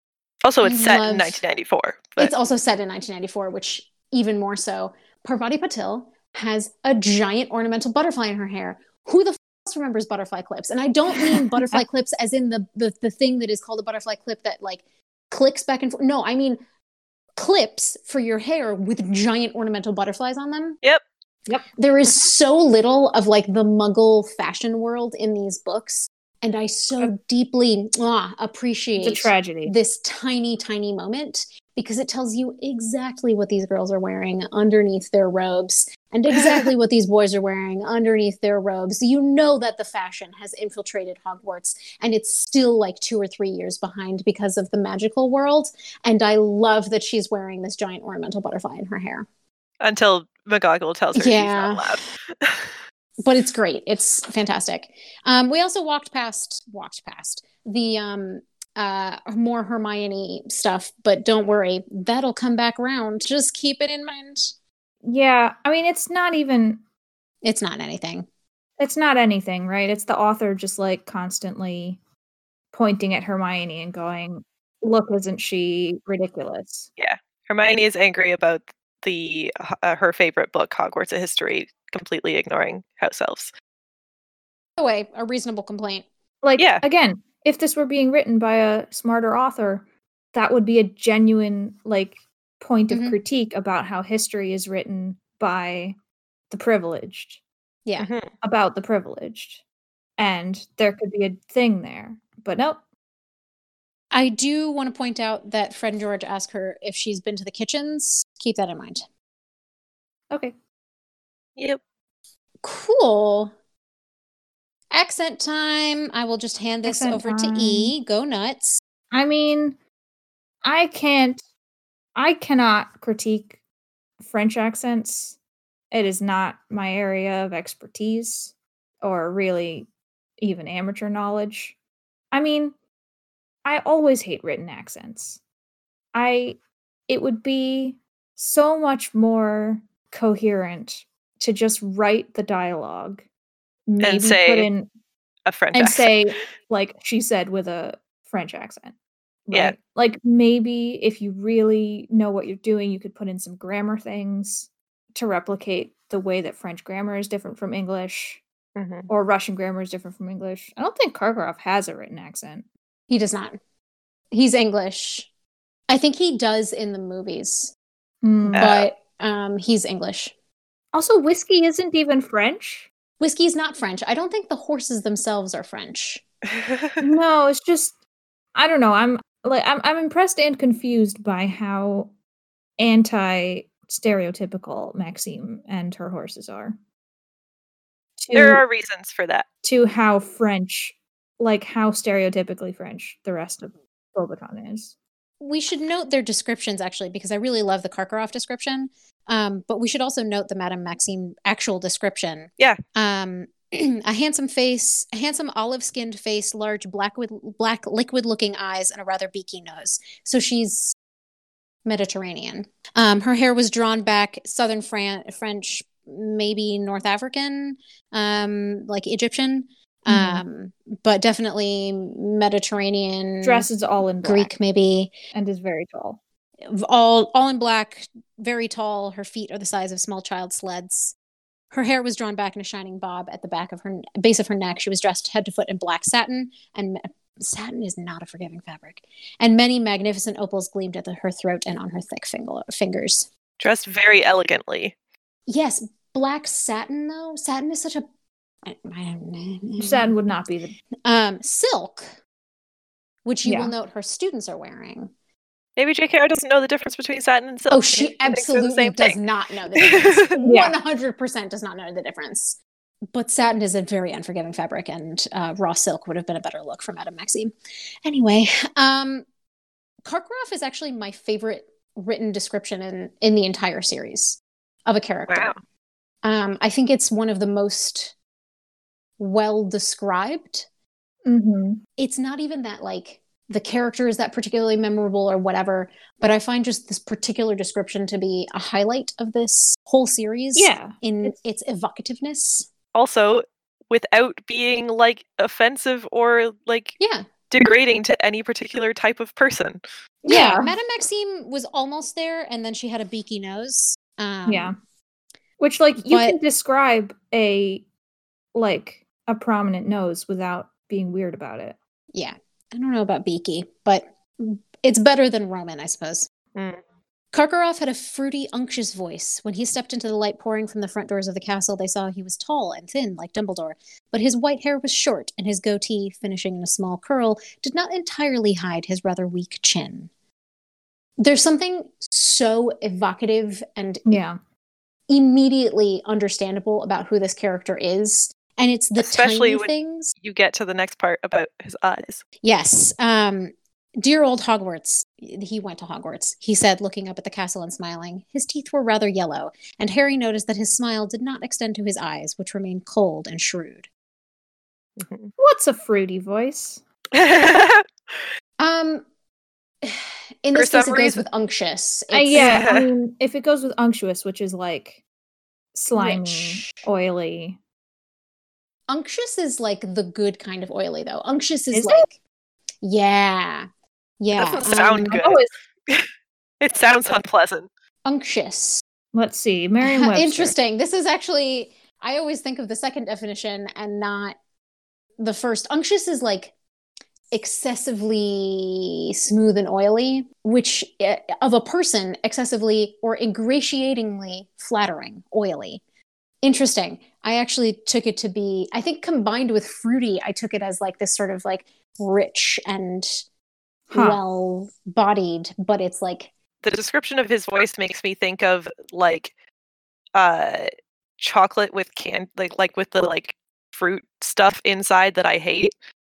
Also, it's I set love- in 1994. But it's also set in 1994, which even more so. Parvati Patil has a giant ornamental butterfly in her hair. Who the f- else remembers butterfly clips? And I don't mean butterfly clips as in the, the the thing that is called a butterfly clip that like clicks back and forth. No, I mean clips for your hair with giant ornamental butterflies on them. Yep. Mm-hmm. Yep. There is so little of like the Muggle fashion world in these books, and I Uh, so deeply mwah, appreciate It's a tragedy. this tiny, tiny moment because it tells you exactly what these girls are wearing underneath their robes and exactly what these boys are wearing underneath their robes. You know that the fashion has infiltrated Hogwarts and it's still like two or three years behind because of the magical world. And I love that she's wearing this giant ornamental butterfly in her hair. until McGonagall tells her Yeah. she's not allowed. But it's great. It's fantastic. Um, we also walked past, walked past the um, uh, more Hermione stuff, but don't worry, that'll come back round. Just keep it in mind. yeah. I mean, it's not even, It's not anything. it's not anything, right? It's the author just like constantly pointing at Hermione and going, look, isn't she ridiculous? Hermione is angry about the h- uh, her favorite book, Hogwarts: A History, completely ignoring house elves. By the way, a reasonable complaint. Like, Yeah. again, if this were being written by a smarter author, that would be a genuine like point of Mhm. critique about how history is written by the privileged, Yeah. Mhm. about the privileged. And there could be a thing there. But nope. I do want to point out that Fred and George ask her if she's been to the kitchens. Keep that in mind. Okay. Yep. Cool. Accent time. I will just hand this Accent over time. to E. Go nuts. I mean, I can't, I cannot critique French accents. It is not my area of expertise or really even amateur knowledge. I mean, I always hate written accents. I, it would be so much more coherent to just write the dialogue, maybe put say in A French and accent. say like she said with a French accent. Yeah. right? Like maybe if you really know what you're doing, you could put in some grammar things to replicate the way that French grammar is different from English Mhm. or Russian grammar is different from English. I don't think Karkaroff has a written accent. He does not. He's English. I think he does in the movies, Mm. Uh. but um, he's English. also, whiskey isn't even French. Whiskey is not French. I don't think the horses themselves are French. no, it's just I don't know. I'm like I'm I'm impressed and confused by how anti stereotypical Maxime and her horses are. To, Mm. there are reasons for that. to how French, like how stereotypically French the rest of Bobaton is. we should note their descriptions actually because I really love the Karkaroff description. Um, but we should also note the Madame Maxime actual description. Yeah. Um, a handsome face, a handsome olive-skinned face, large black with black liquid-looking eyes, and a rather beaky nose. So she's Mediterranean. Um, her hair was drawn back, Southern Fran- French, maybe North African, um, like Egyptian, Mhm. um, but definitely Mm. Mediterranean. Dresses all in black Greek, maybe and is very tall. all all in black, very tall. Her feet are the size of small child sleds. Her hair was drawn back in a shining bob at the back of her base of her neck. She was dressed head to foot in black satin, and ma- satin is not a forgiving fabric. And many magnificent opals gleamed at the, her throat and on her thick finger, fingers. Dressed very elegantly. Yes, black satin though. Satin is such a I- I- Mm-hmm. Satin would not be the um silk, which you Yeah. will note her students are wearing. Maybe J.K.R. doesn't know the difference between satin and silk. Oh, Maybe she thinks they're the absolutely same does thing. not know the difference. Yeah. One hundred percent does not know the difference. But satin is a very unforgiving fabric, and uh, raw silk would have been a better look for Madame Maxime. Anyway, um, Karkaroff is actually my favorite written description in in the entire series of a character. Wow. Um, I think it's one of the most well described Mhm. it's not even that like the character is that particularly memorable or whatever, but I find just this particular description to be a highlight of this whole series Yeah. in it's- its evocativeness. Also, without being like offensive or like Yeah. degrading to any particular type of person. Yeah. Madame Maxime was almost there and then she had a beaky nose. Um, yeah which like you but- can describe a like a prominent nose without being weird about it Yeah. I don't know about beaky, but it's better than Roman, I suppose. Mm. Karkaroff had a fruity, unctuous voice. When he stepped into the light pouring from the front doors of the castle, they saw he was tall and thin, like Dumbledore, but his white hair was short, and his goatee, finishing in a small curl, did not entirely hide his rather weak chin. There's something so evocative and yeah immediately understandable about who this character is, and it's the Especially tiny when- things You get to the next part about his eyes. Yes. Um, dear old Hogwarts. He went to Hogwarts, he said, looking up at the castle and smiling. His teeth were rather yellow, and Harry noticed that his smile did not extend to his eyes, which remained cold and shrewd. Mm-hmm. Mhm. what's a fruity voice Um, in For this case, it some goes reason- with unctuous. Uh, It's- yeah i mean if it goes with unctuous which is like slimy Rich. oily Unctuous is like the good kind of oily, though. Unctuous is, Is it? like, yeah, yeah. Doesn't sound um, good. oh it's- it sounds unpleasant. Unctuous. let's see merriam webster Interesting. This is actually I always think of the second definition and not the first. Unctuous is like excessively smooth and oily, which eh, of a person excessively or ingratiatingly flattering, oily. Interesting. I actually took it to be I think combined with fruity, I took it as like this sort of like rich and Huh. well bodied, but it's like The description of his voice makes me think of like uh chocolate with can like like with the like fruit stuff inside that I hate